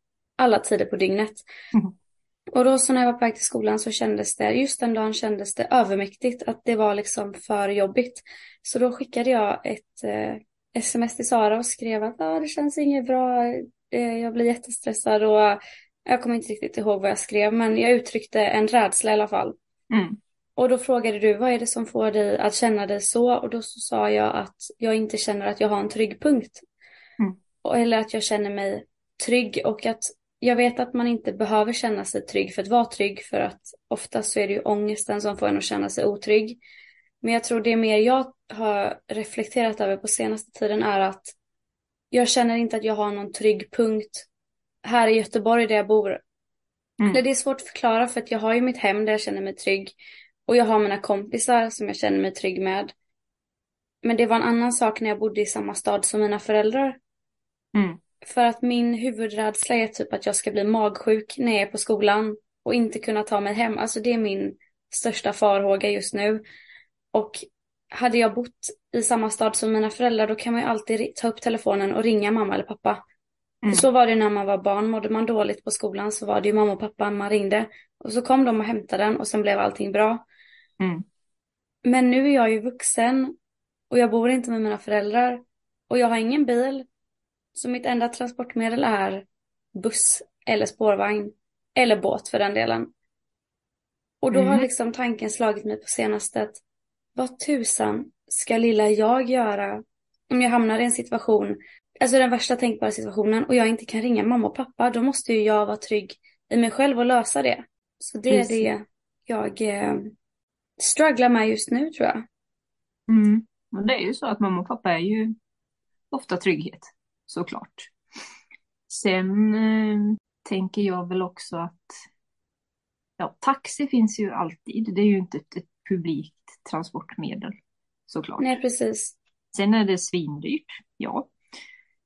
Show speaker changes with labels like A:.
A: alla tider på dygnet.
B: Mhm.
A: Och då så när jag var på väg till skolan så kändes det, just den dagen kändes det övermäktigt att det var liksom för jobbigt. Så då skickade jag ett eh, sms till Sara och skrev att ah, det känns inget bra, eh, jag blir jättestressad och jag kommer inte riktigt ihåg vad jag skrev men jag uttryckte en rädsla i alla fall.
B: Mm.
A: Och då frågade du vad är det som får dig att känna dig så och då så sa jag att jag inte känner att jag har en trygg punkt.
B: Mm.
A: Eller att jag känner mig trygg och att jag vet att man inte behöver känna sig trygg för att vara trygg för att oftast så är det ju ångesten som får en att känna sig otrygg. Men jag tror det mer jag har reflekterat över på senaste tiden är att jag känner inte att jag har någon trygg punkt här i Göteborg där jag bor.
B: Mm.
A: Det är svårt att förklara för att jag har ju mitt hem där jag känner mig trygg. Och jag har mina kompisar som jag känner mig trygg med. Men det var en annan sak när jag bodde i samma stad som mina föräldrar.
B: Mm.
A: För att min huvudrädsla är typ att jag ska bli magsjuk när jag är på skolan och inte kunna ta mig hem. Alltså det är min största farhåga just nu. Och hade jag bott i samma stad som mina föräldrar då kan man ju alltid ta upp telefonen och ringa mamma eller pappa.
B: Mm.
A: Så var det när man var barn. Mådde man dåligt på skolan så var det ju mamma och pappa man ringde. Och så kom de och hämtade den och sen blev allting bra.
B: Mm.
A: Men nu är jag ju vuxen och jag bor inte med mina föräldrar och jag har ingen bil. Så mitt enda transportmedel är buss eller spårvagn eller båt för den delen. Och då har
B: Mm.
A: liksom tanken slagit mig på senaste att vad tusan ska lilla jag göra om jag hamnar i en situation, alltså den värsta tänkbara situationen och jag inte kan ringa mamma och pappa, då måste ju jag vara trygg i mig själv och lösa det. Så det är det jag eh, strugglar med just nu tror jag.
B: Mm. Och det är ju så att mamma och pappa är ju ofta trygghet, såklart. Sen eh, tänker jag väl också att ja, taxi finns ju alltid. Det är ju inte ett, ett publikt transportmedel såklart.
A: Nej, precis.
B: Sen är det svindyrt, ja.